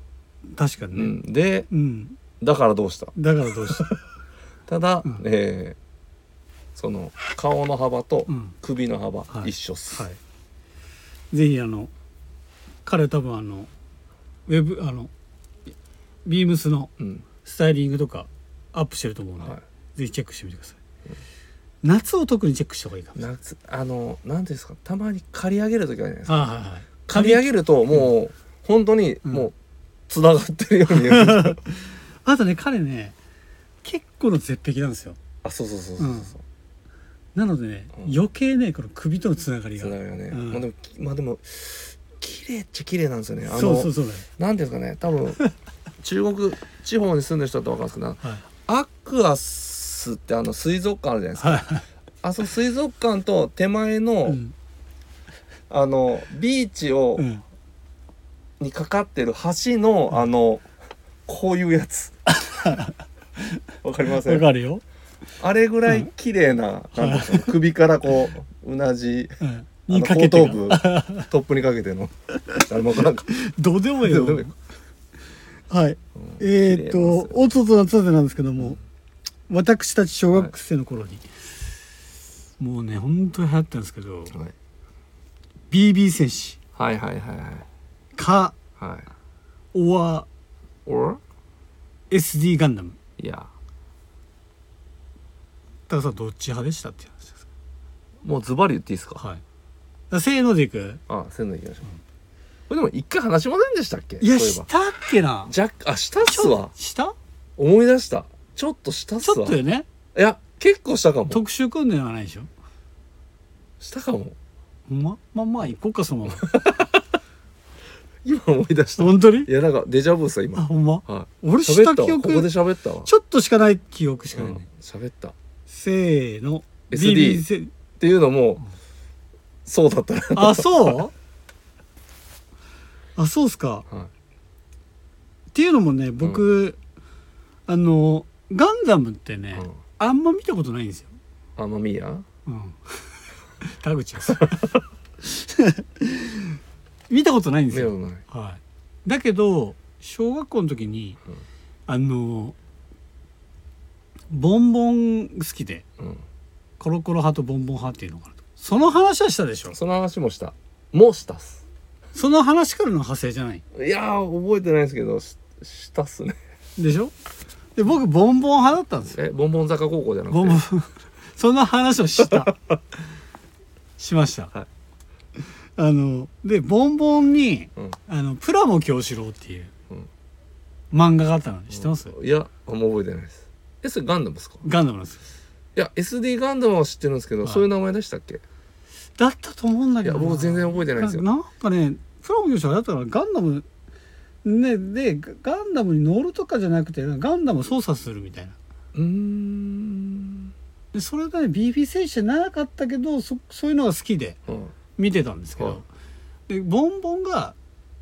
ん、確かにうね、ん、でうん、だからどうしただから どうした、ただ、うんえーその顔の幅とうん首の幅はい一緒っす、はい、ぜひあの彼多分あのウェブあのビームスのうんスタイリングとかアップしてると思うので、はいぜひチェックしてみてください、夏を特にチェックした方がいいかもしれない夏あの何ですかたまに刈り上げる時あるじゃないですかああはいはい刈り上げるともう本当にんもうつながってるように見え るあとね彼ね結構の絶壁なんですよあそうそうそうそうそうなのでね、うん余計ねこの首とのつながりつがながりがね、うんまあでもまあでも綺麗っちゃ綺麗なんですよねあのそうそうそうだよ、なんていうんですかね多分 中国地方に住んでる人だと分かるんですけどはいアクアスってあの水族館あるじゃないですかはいあその水族館と手前の、うんあのビーチを、うんにかかってる橋の、あのこういうやつわかりませわんかるよ、あれぐらい綺麗な,、なんですかね首からこううなじうん、あのにか後けて頭が部トップにかけての誰もわからんかどうでもいいよはいうんえー、っと綺麗なんですよおととなつてなんですけども私たち小学生の頃に、もうね本当に流行ったんですけどはい BB 戦士はいはいはいはいかはい or or SD ガンダムいやたださどっち派でしたっていう話ですもうズバリ言っていいですかはいだからせーのでいくあせーのいきましょうこれでも一回話しませんでしたっけいやそういえばしたっけなジャックあしたっすわした思い出したちょっとしたっちすょわっとよいねや結構したかも特集訓練はないでしょしたかもほんままあまあ行こうかそのまま今思い出した本当にいやなんかデジャブっすわあ今ほんまは俺いし喋たった記わここで憶喋ったわちょっとしかない記憶しかないね、うん喋ったっせーの SD BB せていうのもそうだ ったなあそうあそうっすかはいっていうのもね僕、あのガンダムってね、うんあんま見たことないんですよ、あまあミーヤ うん、田口です 見たことないんで見すたこよ、とないはい、だけど小学校の時に、うんあのボンボン好きでうんコロコロ派とボンボン派っていうのかなとその話はしたでしょその話もしたもうしたっすその話からの派生じゃないいやー覚えてないですけどししたっすねでしょで僕ボンボン派だったんですよえボンボン坂高校じゃなくてボンボン その話をした しました、はいあのでボンボンにうん「あのプラモ京志郎」っていううん漫画があったの知ってます、いやあんま覚えてないですえそれガンダムですかガンダムなんですよいや SD ガンダムは知ってるんですけど、はいそういう名前でしたっけだったと思うんだいけやどな僕全然覚えてないんですよなんかねプラモ教師はだったからガンダムねでガンダムに乗るとかじゃなくてガンダムを操作するみたいなうーんでそれがね BB 戦士じゃなかったけどそそういうのが好きでうん見てたんですけど、はいでボンボンが